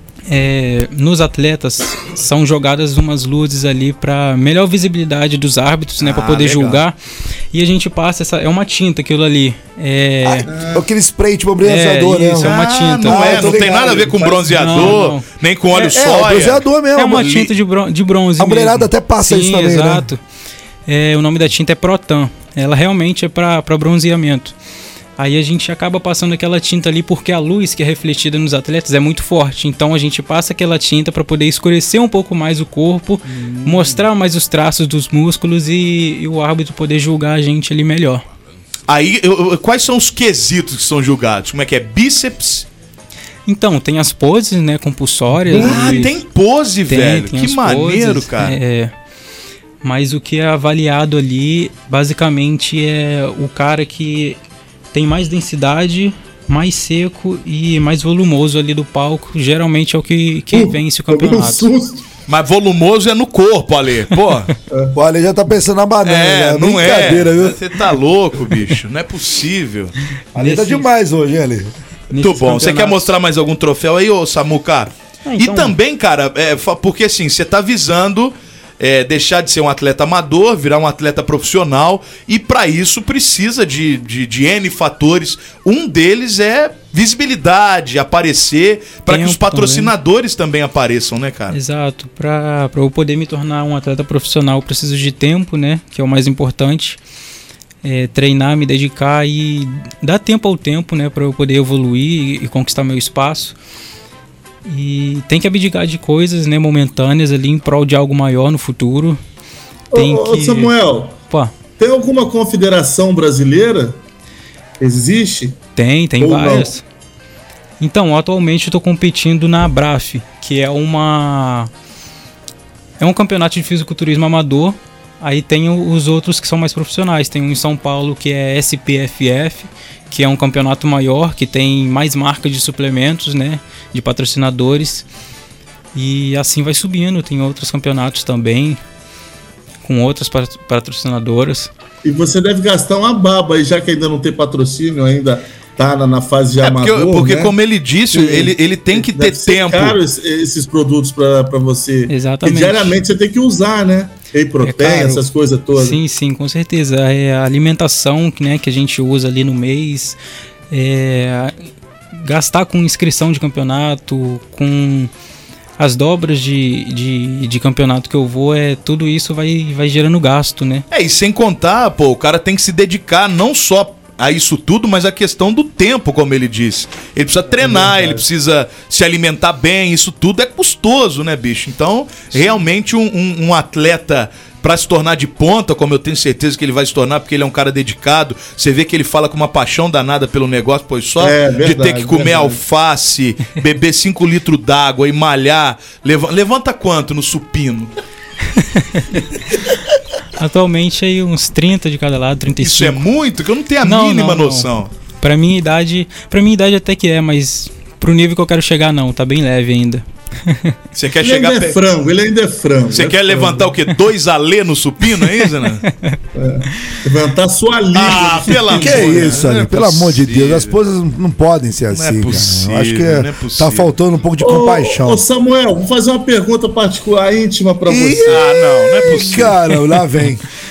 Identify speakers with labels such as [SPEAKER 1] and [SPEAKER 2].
[SPEAKER 1] é, nos atletas são jogadas umas luzes ali para melhor visibilidade dos árbitros, né, para
[SPEAKER 2] Ah,
[SPEAKER 1] poder
[SPEAKER 2] legal.
[SPEAKER 1] julgar. E a gente passa essa é uma tinta aquilo ali. É,
[SPEAKER 3] Ai, aquele spray tipo
[SPEAKER 1] é,
[SPEAKER 3] bronzeador, né?
[SPEAKER 1] isso, é uma
[SPEAKER 2] Ah,
[SPEAKER 1] tinta.
[SPEAKER 2] Não,
[SPEAKER 3] Ah,
[SPEAKER 2] é,
[SPEAKER 3] eu tô
[SPEAKER 2] não tem
[SPEAKER 3] ligado.
[SPEAKER 2] nada a ver com
[SPEAKER 4] Parece-
[SPEAKER 2] bronzeador,
[SPEAKER 1] Não, não.
[SPEAKER 2] nem com óleo
[SPEAKER 3] É,
[SPEAKER 2] sóia.
[SPEAKER 3] é, o bronzeador mesmo.
[SPEAKER 1] É uma
[SPEAKER 2] li-
[SPEAKER 1] tinta de, bron- de bronze.
[SPEAKER 3] A mulherada
[SPEAKER 1] mesmo.
[SPEAKER 3] até passa isso também, né?
[SPEAKER 1] Exato. É, o nome da tinta é Protan. Ela realmente é para bronzeamento. Aí a gente acaba passando aquela tinta ali porque a luz que é refletida nos atletas é muito forte. Então a gente passa aquela tinta para poder escurecer um pouco mais o corpo, mostrar mais os traços dos músculos e, e o árbitro poder julgar a gente ali melhor.
[SPEAKER 2] Aí, eu- eu- quais são os quesitos que são julgados? Como é que é? Bíceps?
[SPEAKER 1] Então, tem as poses, né, compulsórias.
[SPEAKER 2] Ah,
[SPEAKER 1] e-
[SPEAKER 2] tem pose,
[SPEAKER 1] Tem,
[SPEAKER 2] velho.
[SPEAKER 1] tem
[SPEAKER 2] que
[SPEAKER 1] as
[SPEAKER 2] maneiro,
[SPEAKER 1] poses,
[SPEAKER 2] cara.
[SPEAKER 1] é. mas o que é avaliado ali, basicamente, é o cara que tem mais densidade, mais seco e mais volumoso ali do palco. Geralmente é o que, que vence o
[SPEAKER 4] Tomei um
[SPEAKER 1] campeonato.
[SPEAKER 4] susto.
[SPEAKER 2] Mas volumoso é no corpo, Ale. Pô,
[SPEAKER 3] O Ale já tá pensando na banana,
[SPEAKER 2] é,
[SPEAKER 3] né?
[SPEAKER 2] não é.
[SPEAKER 3] Brincadeira, viu?
[SPEAKER 2] Você tá louco, bicho. Não é possível.
[SPEAKER 3] Ale tá
[SPEAKER 1] Nesse-
[SPEAKER 3] demais hoje, hein, Ale.
[SPEAKER 2] Muito
[SPEAKER 1] nesses
[SPEAKER 2] bom. Você quer
[SPEAKER 1] campeonatos.
[SPEAKER 2] mostrar mais algum troféu aí, ô Samuca?
[SPEAKER 1] Ah,
[SPEAKER 2] E
[SPEAKER 1] então-
[SPEAKER 2] também, cara, é, fa- porque assim, você tá visando é, deixar de ser um atleta amador, virar um atleta profissional, e pra isso precisa de, de, de N fatores. Um deles é visibilidade, aparecer, pra que
[SPEAKER 1] Tempo né?
[SPEAKER 2] os patrocinadores também. apareçam, né, cara?
[SPEAKER 1] Exato. Para eu poder me tornar um atleta profissional, eu preciso de tempo, né? Que é o mais importante. É, treinar, me dedicar e dar tempo ao tempo, né? Para eu poder evoluir e, e conquistar meu espaço. E tem que abdicar de coisas, né? Momentâneas ali em prol de algo maior no futuro. Tem
[SPEAKER 4] Ô, ô,
[SPEAKER 1] que.
[SPEAKER 4] Samuel,
[SPEAKER 1] Pô,
[SPEAKER 4] tem alguma confederação brasileira? Existe?
[SPEAKER 1] Tem, tem
[SPEAKER 4] Ou não?
[SPEAKER 1] várias. Então, atualmente eu tô competindo na Abraf, que é uma. É um campeonato de fisiculturismo amador. Aí tem o- os outros que são mais profissionais. Tem um em São Paulo que é SPFF, que é um campeonato maior, que tem mais marcas de suplementos, né? De patrocinadores. E assim vai subindo. Tem outros campeonatos também, com outras pat- patrocinadoras.
[SPEAKER 4] E você deve gastar uma baba aí, já que ainda não tem patrocínio, ainda tá na, na fase de
[SPEAKER 2] É porque,
[SPEAKER 4] amador,
[SPEAKER 2] porque
[SPEAKER 4] né?
[SPEAKER 2] como ele disse, ele, ele tem que ter
[SPEAKER 4] Deve ser
[SPEAKER 2] tempo.
[SPEAKER 4] caro es- esses produtos pra pra você.
[SPEAKER 1] Exatamente.
[SPEAKER 4] E
[SPEAKER 1] É
[SPEAKER 4] diariamente você tem que usar, né? Whey protein,
[SPEAKER 1] caro.
[SPEAKER 4] essas coisas todas.
[SPEAKER 1] Sim, sim, com certeza. É a alimentação que, né, que a gente usa ali no mês, é, gastar com inscrição de campeonato, com as dobras de, de, de campeonato que eu vou, é tudo isso vai, vai gerando gasto, né?
[SPEAKER 2] É, e sem contar, pô, o cara tem que se dedicar não só a isso tudo, mas a questão do tempo, como ele disse. Ele precisa treinar, ele precisa se alimentar bem, isso tudo é custoso, né, bicho? Então, realmente um, um- um atleta pra se tornar de ponta, como eu tenho certeza que ele vai se tornar, porque ele é um cara dedicado. Você vê que ele fala com uma paixão danada pelo negócio, pois só
[SPEAKER 4] É,
[SPEAKER 2] de ter
[SPEAKER 4] verdade,
[SPEAKER 2] que comer
[SPEAKER 4] verdade.
[SPEAKER 2] alface, beber 5 litros d'água e malhar. Leva- levanta quanto no supino?
[SPEAKER 1] Atualmente aí uns 30 de cada lado, 35.
[SPEAKER 2] Isso é muito? Que eu não tenho a
[SPEAKER 1] Não,
[SPEAKER 2] mínima
[SPEAKER 1] não, não.
[SPEAKER 2] noção.
[SPEAKER 1] Pra minha idade, pra minha idade até que é, mas pro nível que eu quero chegar não, tá bem leve ainda.
[SPEAKER 2] Você quer
[SPEAKER 4] Ele
[SPEAKER 2] chegar
[SPEAKER 4] ainda é
[SPEAKER 2] pe-
[SPEAKER 4] frango, ele ainda é frango.
[SPEAKER 2] Você
[SPEAKER 4] é
[SPEAKER 2] quer
[SPEAKER 4] frango.
[SPEAKER 2] levantar o quê? Dois alê no supino, é isso, né?
[SPEAKER 4] Levantar sua língua.
[SPEAKER 2] Ah, pelo amor
[SPEAKER 3] Que é isso,
[SPEAKER 2] né?
[SPEAKER 3] Ale?
[SPEAKER 2] Não é
[SPEAKER 3] Pelo amor de Deus,
[SPEAKER 2] possível.
[SPEAKER 3] as coisas não podem ser assim, cara. Eu
[SPEAKER 2] possível,
[SPEAKER 3] Acho que
[SPEAKER 2] não é possível.
[SPEAKER 3] tá faltando um pouco de
[SPEAKER 4] Ô,
[SPEAKER 3] compaixão.
[SPEAKER 4] Ô Samuel, vou fazer uma pergunta particular, íntima pra
[SPEAKER 3] Ih,
[SPEAKER 4] você.
[SPEAKER 2] Ah, não, não é possível.
[SPEAKER 3] Cara, lá vem.